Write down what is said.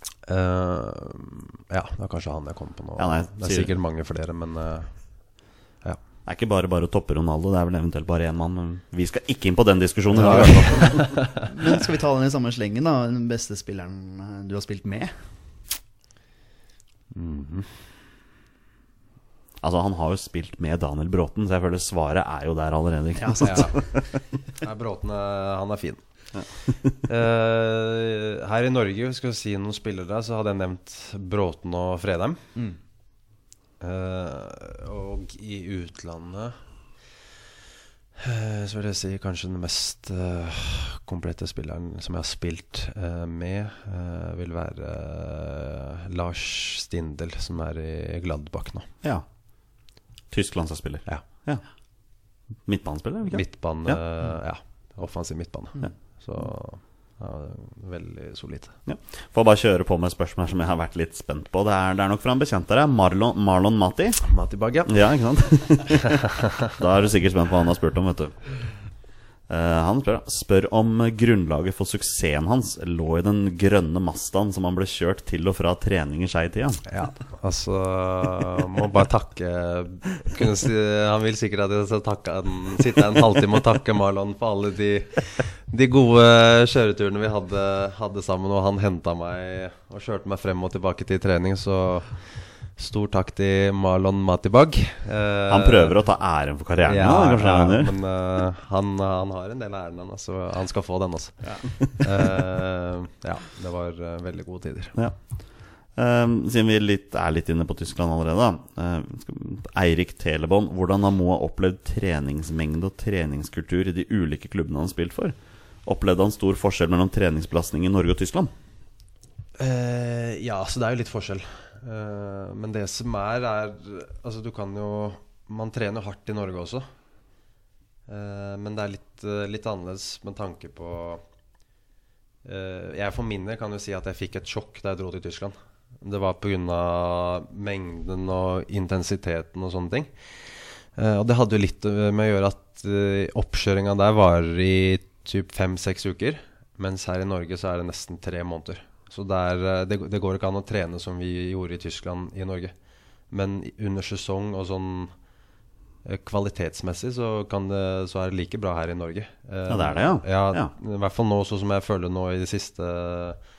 ja, det er kanskje han jeg kommer på nå. Ja, nei, det er sikkert mange flere, men øh, ja. Det er ikke bare bare å toppe Ronaldo, det er vel eventuelt bare én mann. Men vi skal ikke inn på den diskusjonen. Men skal vi ta den i samme slengen, da? Den beste spilleren eh, du har spilt med? Altså, han har jo spilt med Daniel Bråten, så jeg føler svaret er jo der allerede. Sant? Ja. Nei, Bråten han er fin. Eh, her i Norge, skal vi si noen spillere, så hadde jeg nevnt Bråten og Fredheim. Eh, og i utlandet uh, så vil jeg si kanskje den mest komplette spilleren som jeg har spilt med, eh, vil være Lars Stindel, som er i Gladbach nå. Ja. Tysk landslagsspiller. Ja. Ja. Midtbanespiller? er? Midtbane, Ja. ja. Offensiv midtbane. Ja. Så ja, veldig solid. Ja. Får bare kjøre på med spørsmål som jeg har vært litt spent på. Det er, det er nok fra en bekjent av deg, Marlon, Marlon Mati. Matibag, Bagge. Ja, ikke sant? da er du sikkert spent på hva han har spurt om, vet du. Eh, han spør, spør om grunnlaget for suksessen hans lå i den grønne Mazdaen som han ble kjørt til og fra trening i Skei-tida. Ja, altså Må bare takke si, Han vil sikkert at jeg skal takke han, sitte en halvtime og takke Marlon for alle de, de gode kjøreturene vi hadde, hadde sammen. Og han henta meg og kjørte meg frem og tilbake til trening, så stor takk til Marlon Matibag. Eh, Han prøver å ta æren for karrieren. ja, nå, kanskje ja, han men eh, han, han har en del av æren, han, så han skal få den, altså. Eh, ja, det var eh, veldig gode tider. Ja. Ehm, siden vi litt, er litt inne på Tyskland allerede, da. Ehm, Eirik Telebånd, hvordan har Moa opplevd treningsmengde og treningskultur i de ulike klubbene han har spilt for? Opplevde han stor forskjell mellom treningsbelastning i Norge og Tyskland? Eh, ja, så det er jo litt forskjell. Eh, men det som er, er Altså, du kan jo Man trener hardt i Norge også. Eh, men det er litt, eh, litt annerledes med tanke på Jeg for min del kan jo si at jeg fikk et sjokk da jeg dro til Tyskland. Det var pga. mengden og intensiteten og sånne ting. Og det hadde jo litt med å gjøre at uh, oppkjøringa der varer i typ fem-seks uker. Mens her i Norge så er det nesten tre måneder. Så det, er, eh, det, det går ikke an å trene som vi gjorde i Tyskland i Norge. Men under sesong og sånn eh, kvalitetsmessig så, kan det, så er det like bra her i Norge. Eh, Ja, det er det, ja. ja. Ja. I hvert fall nå, sånn som jeg føler nå i det siste